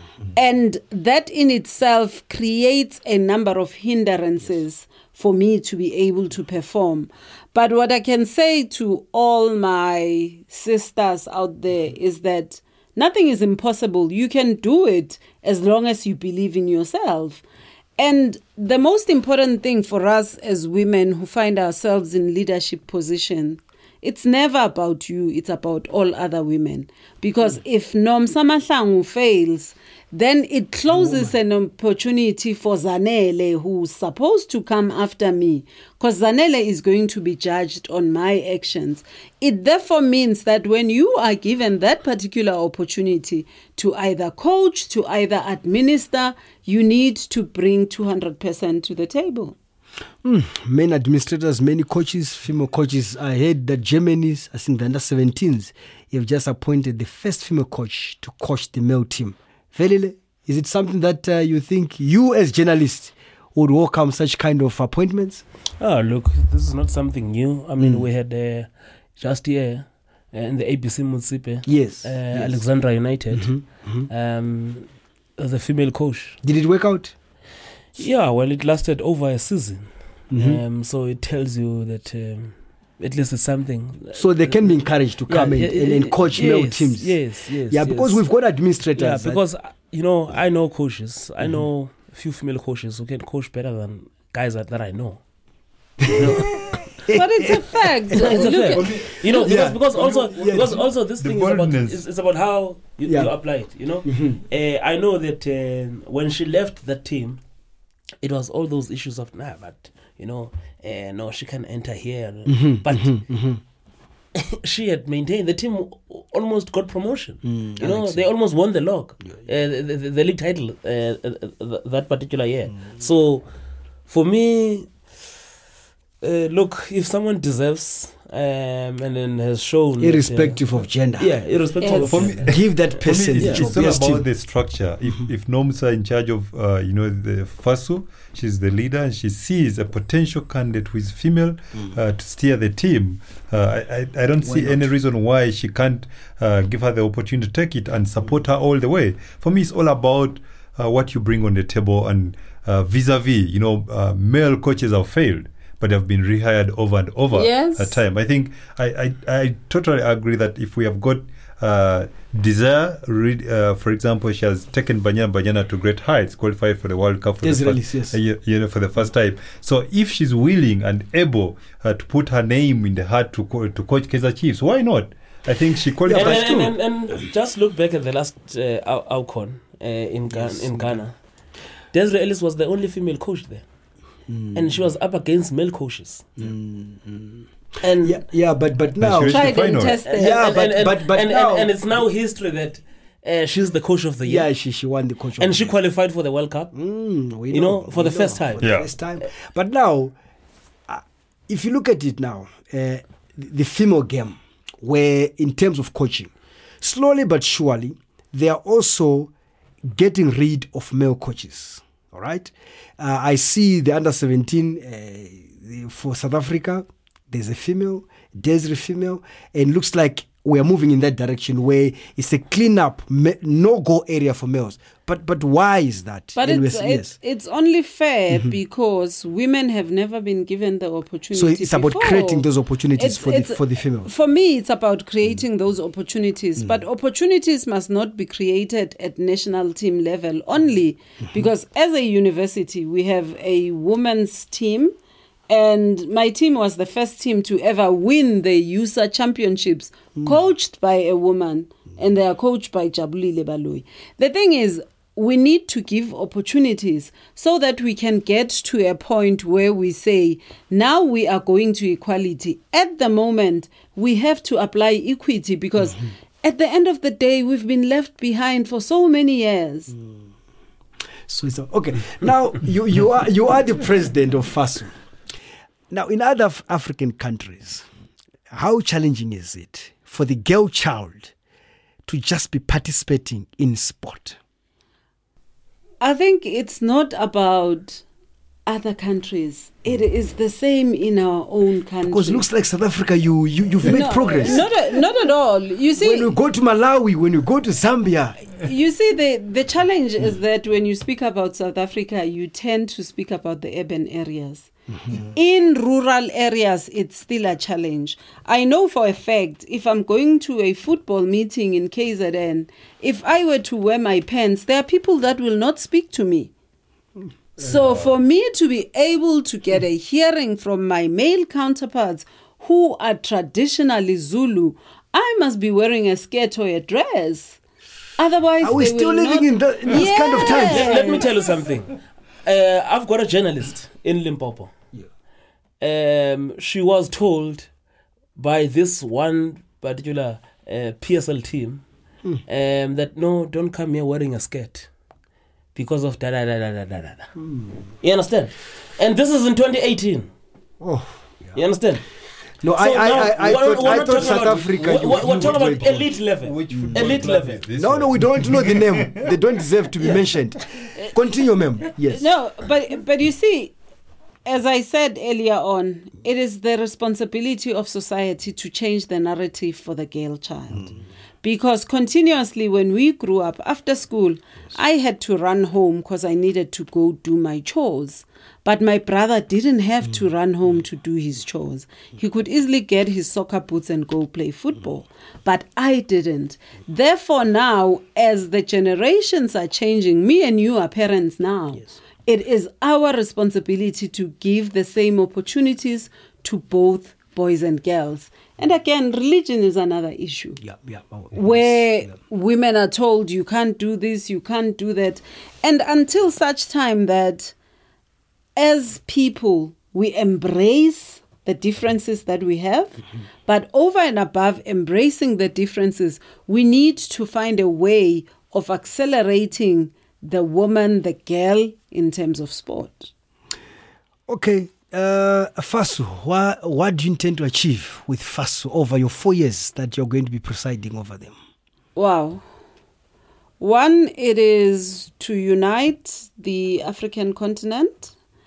And that in itself creates a number of hindrances for me to be able to perform. But what I can say to all my sisters out there mm-hmm. is that nothing is impossible. You can do it as long as you believe in yourself. And the most important thing for us as women who find ourselves in leadership position it's never about you, it's about all other women. Because mm. if Nomsa Mahlangu fails, then it closes an opportunity for Zanele, who's supposed to come after me, because Zanele is going to be judged on my actions. It therefore means that when you are given that particular opportunity to either coach, to either administer, you need to bring 200% to the table. Hmm, many administrators, many coaches, female coaches. I heard that Germany's, I think the under 17s, have just appointed the first female coach to coach the male team. Velile, is it something that uh, you think you as journalists would welcome such kind of appointments? Oh, look, this is not something new. I mean, we had uh, just here uh, in the ABC Motsepe, Yes. uh, yes. Alexandra United, Mhm. um, the female coach. Did it work out? Yeah, well, it lasted over a season. Mhm. Um, so it tells you that um, at least it's something. So they can be encouraged to Yeah, come and, yeah, and, and coach yes, male teams. Yes, yes. Yeah, because yes. we've got administrators. Yeah, because uh, you know, I know coaches. Mm-hmm. I know a few female coaches who can coach better than guys that, that I know. But it's a fact. It's a Look fact. You know, because, Yeah. because also Yeah. because also this The thing is about boldness. it's, it's about how you, Yeah. you apply it. You know, Mhm. uh, I know that uh, when she left that team, it was all those issues of nah, but you know, uh, no, she can enter here. Mhm, But mhm, mhm. she had maintained the team almost got promotion. Mm, You know, they almost won the log, uh, the, the, the league title uh, that particular year. Mm. So, for me, uh, look, if someone deserves um, and then has shown, that, uh, irrespective of gender. yeah, irrespective Yes. of For me- Give that For me, person the it's, job. it's all about the structure. If if Noms are in charge of, uh, you know, the FASU, she's the leader, and she sees a potential candidate who is female uh, to steer the team. Uh, I, I I don't Why see not? any reason why she can't uh, give her the opportunity to take it and support her all the way. For me, it's all about uh, what you bring on the table and uh, vis-a-vis. You know, uh, male coaches have failed. But have been rehired over and over Yes. a time. I think I, I, I totally agree that if we have got uh, desire, uh, for example, she has taken Banyana Banyana to great heights, qualified for the World Cup for the Desiree first, yes. uh, you, you know, for the first time. So if she's willing and able uh, to put her name in the hat to co- to coach Kaizer Chiefs, why not? I think she and, qualifies and, too. and, and, and just look back at the last uh, Au- AFCON uh, in, Ga- in Ghana. Desiree Ellis was the only female coach there. Mm. And she was up against male coaches. And Yeah, yeah, but but And now she tried the and final. tested. and, Yeah, and, but- and, and, but- but and, now- and, and it's now history that uh, she's the coach of the year. yeah, she she won the coach. of and the she year. qualified for the World Cup. Mm, we You know, for we the first time. For the Yeah. first time. But now, uh, if you look at it now, uh, the female game, where in terms of coaching, slowly but surely, they are also getting rid of male coaches. All right. Uh, I see the under 17 uh, for South Africa, there's a female, Desiree female, and looks like we are moving in that direction where it's a clean up, no go area for males. But but why is that? But it's, it's it's only fair because women have never been given the opportunity. So it's about before. creating those opportunities It's- for the for the females. For me, it's about creating those opportunities. Mm. But opportunities must not be created at national team level only, Mm-hmm. because as a university, we have a women's team. And my team was the first team to ever win the USSA championships, Mm. coached by a woman, and they are coached by Jabulile Baloi. The thing is, we need to give opportunities so that we can get to a point where we say, now we are going to equality. At the moment, we have to apply equity because mm-hmm. at the end of the day, we've been left behind for so many years. Mm. So it's okay. Now you you are you are the president of FASU. Now in other Af- African countries, how challenging is it for the girl child to just be participating in sport? I think it's not about other countries. It is the same in our own country. Because it looks like South Africa, you you you've made No, progress. Not, a- not at all. You see, when you go to Malawi, when you go to Zambia, you see the the challenge is that when you speak about South Africa, you tend to speak about the urban areas. In rural areas, it's still a challenge. I know for a fact if I'm going to a football meeting in KZN, if I were to wear my pants, there are people that will not speak to me. So for me to be able to get a hearing from my male counterparts who are traditionally Zulu, I must be wearing a skirt or a dress. Otherwise, Are we they still living not- in, the, in this kind of times? Let, let me tell you something. Uh, I've got a journalist in Limpopo. Um, she was told by this one particular uh, PSL team um, that no, don't come here wearing a skirt because of da da da da da da da. da. You understand? And this is in 2018. Oh, You understand? no, I, So I, now, I, I we're- thought, we're I thought South about- Africa. We're, we're, we're talking about elite level. Which elite level. No, no, we don't know the name. They don't deserve to be mentioned. Continue, ma'am. Yes. No, but but you see, as I said earlier on, it is the responsibility of society to change the narrative for the girl child. Hmm. Because continuously, when we grew up after school, I had to run home because I needed to go do my chores. But my brother didn't have to hmm. run home to hmm. do his chores. He could easily get his soccer boots and go play football. But I didn't. Therefore, now, as the generations are changing, me and you are parents now. It is our responsibility to give the same opportunities to both boys and girls. And again, religion is another issue Yeah, yeah. oh, where yeah. women are told you can't do this, you can't do that. And until such time that as people we embrace the differences that we have, mm-hmm. but over and above embracing the differences, we need to find a way of accelerating the woman, the girl in terms of sport. Okay. Uh, FASU, what, what do you intend to achieve with FASU over your four years that you're going to be presiding over them? Wow. One, it is to unite the African continent.